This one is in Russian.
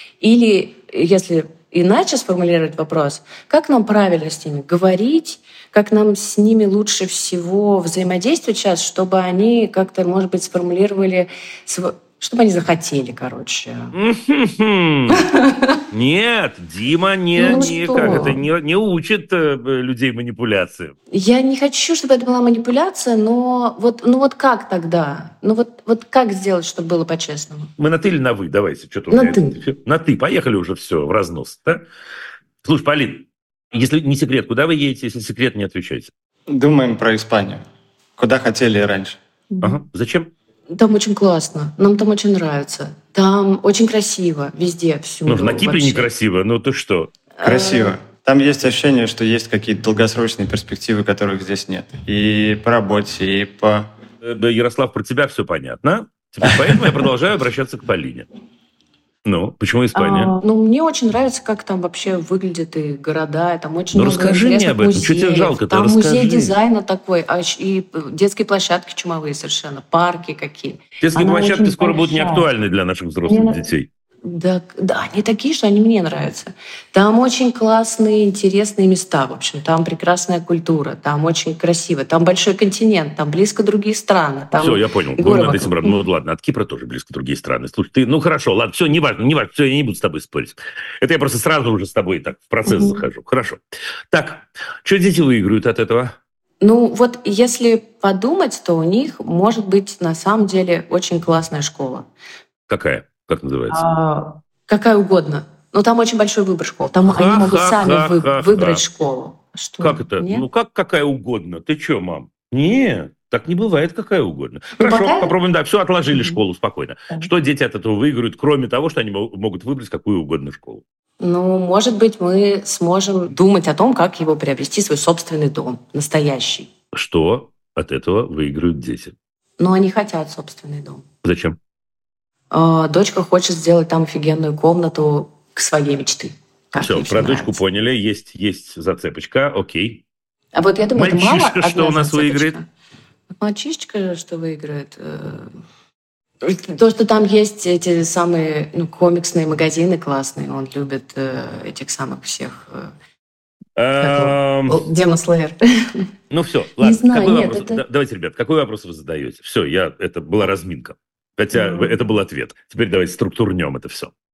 или если иначе сформулировать вопрос, как нам правильно с ними говорить, как нам с ними лучше всего взаимодействовать сейчас, чтобы они как-то, может быть, сформулировали, чтобы они захотели, короче. Нет, Дима не, Ну не, что? как это, не, не учит э, людей манипуляции. Я не хочу, чтобы это была манипуляция, но вот, ну вот как тогда? Ну вот, вот как сделать, чтобы было по-честному? Мы на ты или на вы? Давайте. Что-то у На ты. это- На ты. Поехали уже все в разнос. Да? Слушай, Полин, если не секрет, куда вы едете? Если секрет, не отвечайте. Думаем про Испанию. Куда хотели и раньше. Ага. Зачем? Там очень классно, нам там очень нравится. Там очень красиво, везде, всюду. Ну, на Кипре вообще. некрасиво, ну ты что? Красиво. Там есть ощущение, что есть какие-то долгосрочные перспективы, которых здесь нет. И по работе, и по... Э, да, Ярослав, про тебя все понятно. Теперь поэтому я продолжаю обращаться к Полине. Ну, почему Испания? А, ну, мне очень нравится, как там вообще выглядят и города. и Там очень Ну, много расскажи мне об этом. Чё тебе музеев. жалко-то? Там музей Расскажи. дизайна такой, а и детские площадки чумовые совершенно, парки какие. Детские она площадки скоро будут не большая. актуальны для наших взрослых Мне- детей. Да, да, они такие, что они мне нравятся. Там очень классные, интересные места, в общем. Там прекрасная культура, там очень красиво. Там большой континент, там близко другие страны. Там Все, я понял. горы Ну, над этим, вокруг. ну, ладно, от Кипра тоже близко другие страны. Слушай, ты, ну, хорошо, ладно, все, не важно, не важно, все, я не буду с тобой спорить. Это я просто сразу уже с тобой так в процесс Мгм. захожу. Хорошо. Так, что дети выиграют от этого? Ну, вот если подумать, то у них может быть на самом деле очень классная школа. Какая? Как называется? А, какая угодно. Но там очень большой выбор школ. Там они могут сами вы- Ха-ха-ха-ха. выбрать школу. Что? как это? Нет? Ну, как какая угодно? Ты что, мам? Нет, так не бывает, какая угодно. Ну, Хорошо, пока- попробуем, да, все, отложили Мгм. школу спокойно. Да. Что дети от этого выиграют, кроме того, что они мо- могут выбрать какую угодно школу? Ну, может быть, мы сможем думать о том, как его приобрести, свой собственный дом, настоящий. Что от этого выиграют дети? Но они хотят собственный дом. Зачем? А, Дочка хочет сделать там офигенную комнату к своей мечты. Как Все, про всё дочку нравится. поняли, есть, есть зацепочка, окей. А вот я думаю, это мало Мальчишка что одна у нас зацепочка. выиграет? Мальчишка что выиграет? Э, То, что там есть эти самые ну, комиксные магазины классные. Он любит э, этих самых всех... э, Демон Слэйер. Ну все, ладно. знаю, какой нет, это- Да- давайте, ребят, какой вопрос вы задаете? Все, я, это была разминка. Хотя Мгм. это был ответ. Теперь давайте структурнем это все.